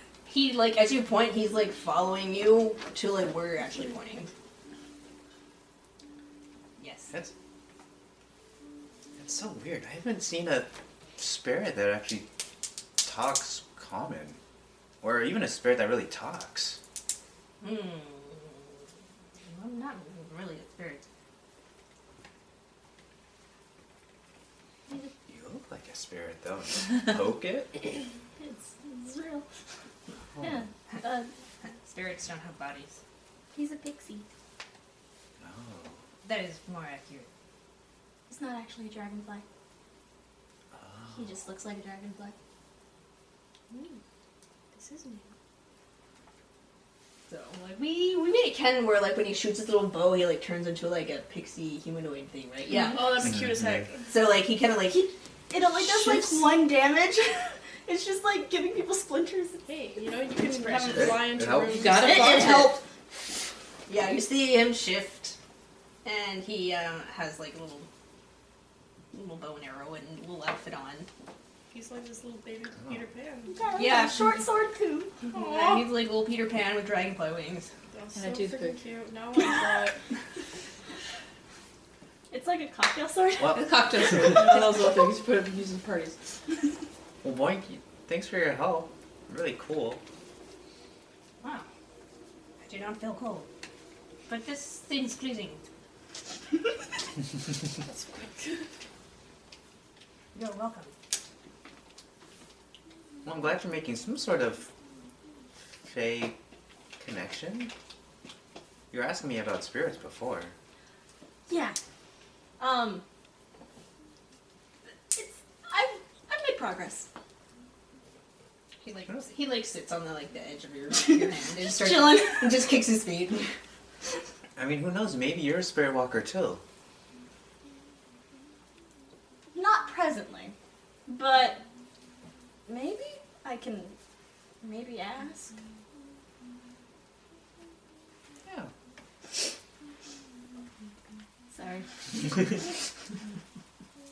He like as you point, he's like following you to like where you're actually pointing. Yes. That's that's so weird. I haven't seen a spirit that actually talks common, or even a spirit that really talks. Hmm. I'm not really a spirit. You look like a spirit though. Poke it. It's, it's real. Yeah. Uh, Spirits don't have bodies. he's a pixie. Oh. That is more accurate. He's not actually a dragonfly. He just looks like a dragonfly. This is new. So like we we made a Ken where like when he shoots his little bow, he like turns into like a pixie humanoid thing, right? Yeah. Oh, that's cute as heck. So like he kind of like he It only does Shoots. like one damage. it's just like giving people splinters. Hey, you know you can have him fly into Oh. It helped. rooms. You gotta it, find it it. helped. Yeah, you see him shift, and he uh, has like a little little bow and arrow and a little outfit on. He's like this little baby Oh. Peter Pan. Yeah. short sword too. Yeah, he's like little Peter Pan with dragonfly wings. That's And so a freaking toothpick. cute. Now I want it. It's like a cocktail sword. Well, Cocktail sword. One of those little things you put up and use in parties. well, Boink. Thanks for your help. Really cool. Wow. I do not feel cold, but this seems pleasing. That's quick. You're welcome. Well, I'm glad you're making some sort of fey connection. You were asking me about spirits before. Yeah. Um. It's I've I've made progress. He like he like sits on the like the edge of your, your hand and starts Chilling. and just kicks his feet. I mean, who knows? Maybe you're a spirit walker too. Not presently, but maybe I can maybe ask. Yeah. Sorry.